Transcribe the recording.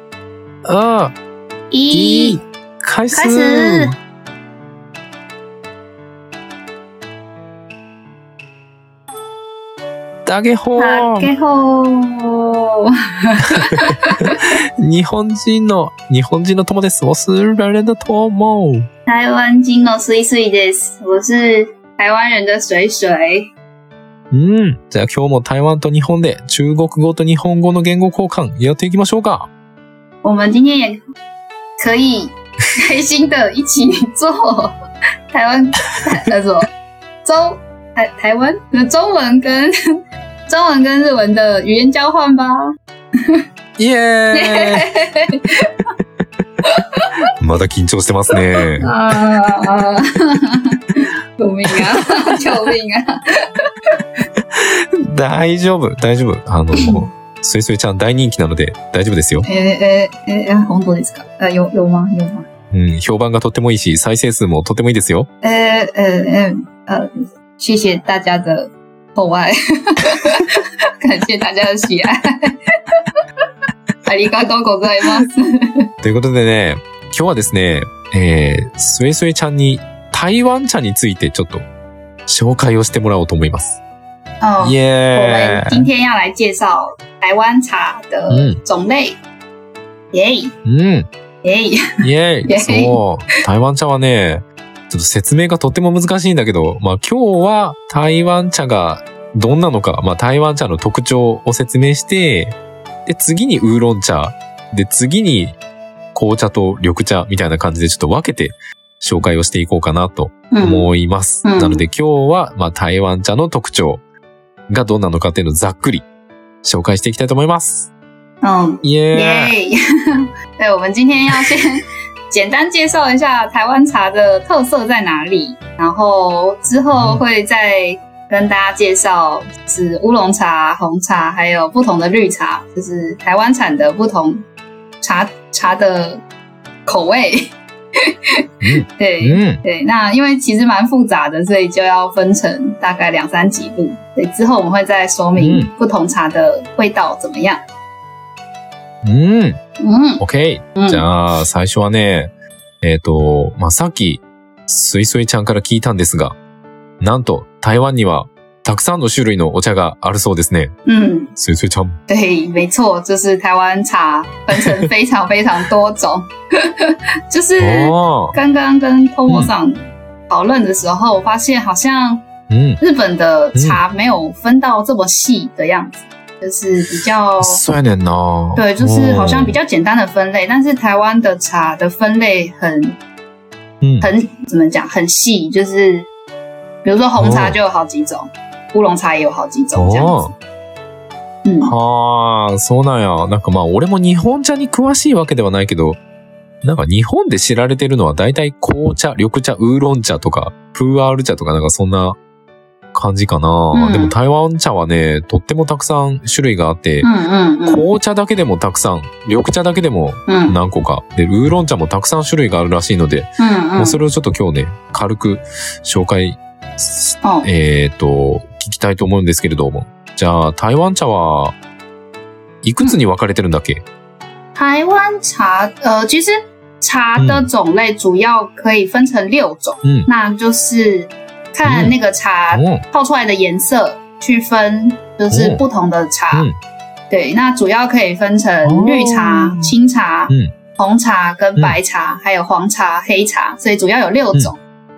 二、一，开始。开始大家好、大家好。日本人の、日本人の友です。我是日本人的友。台湾金のスイスイです。我是台湾人的水水。うん。じゃあ今日も台湾と日本で中国語と日本語の言語交換やっていきましょうか。我们今天也可以开心的一起做台湾台呃什么中台台湾呃中文跟中文跟日文的语言交换吧。イエーイ まだ緊張してますね。啊！救命啊！ 救命啊！大丈夫、大丈夫。あの、すいすいちゃん大人気なので大丈夫ですよ。ええええ本当ですか？あ呃有有吗？有吗？うん、評判がとってもいいし、再生数もとってもいいですよ。呃呃呃呃，谢谢大家的厚爱， 感谢大家的喜爱。ありがとうございます。ということでね、今日はですね、えー、すいすいちゃんに台湾茶についてちょっと紹介をしてもらおうと思います。哦，イ我们エー今天要来介绍台湾茶的嗯种类。耶イうん。耶！イェイェイイそう。台湾茶はね、ちょっと説明がとっても難しいんだけど、まあ今日は台湾茶がどんなのか、まあ台湾茶の特徴を説明して、で、次にウーロン茶、で、次に紅茶と緑茶みたいな感じでちょっと分けて紹介をしていこうかなと嗯思います。うんなので今日は、まあ台湾茶の特徴がどんなのかっていうのをざっくり紹介していきたいと思います。嗯，イェーイ耶！ 对，我们今天要先简单介绍一下台湾茶的特色在哪里，然后之后会再跟大家介绍是乌龙茶、红茶，还有不同的绿茶，就是台湾产的不同茶茶的口味。 嗯对，うん。对，那因为其实蛮复杂的，所以就要分成大概两三集录。对，之后我们会再说明嗯不同茶的味道怎么样。うん。嗯 OK。嗯，じゃあ、最初はね、えっ、と、まあ、さっき、すいすいちゃんから聞いたんですが、なんと、台湾には、たくさんの種類のお茶があるそうですね。嗯，すいすいちゃん。对，没错，就是台湾茶分成非常非常多种， 就是おー刚刚跟 Tomo 上讨论的时候，我发现好像うん。日本的茶没有分到这么细的样子，就是比较そうやねんな。对，就是好像比较、较简单的分类，但是台湾的茶的分类很うん、很怎么讲，很细，就是比如说红茶哦就有好几种，乌龙茶也有好几种这样子哦，嗯，はあ、そうなんや。なんかまあ、俺も日本茶に詳しいわけではないけど、なんか日本で知られてるのは大体紅茶、緑茶、ウーロン茶とか、プーアール茶とかなんかそんな感じかな。うんでも台湾茶はね、とってもたくさん種類があって、嗯嗯嗯紅茶だけでもたくさん、緑茶だけでも嗯何個か、で、ウーロン茶もたくさん種類があるらしいので、嗯も嗯うそれをちょっと今日ね、軽く紹介し哦。えっ、と、聞きたいと思うんですけれども。じゃあ、台湾茶は、いくつに分かれてるんだっけ台湾茶，呃，其实茶的种类主要可以分成六种，嗯那就是看那个茶うん。泡出来的颜色去分，就是哦不同的茶。嗯对，那主要可以分成绿茶、哦青茶、嗯红茶跟白茶，还有黄茶、黑茶，所以主要有六种。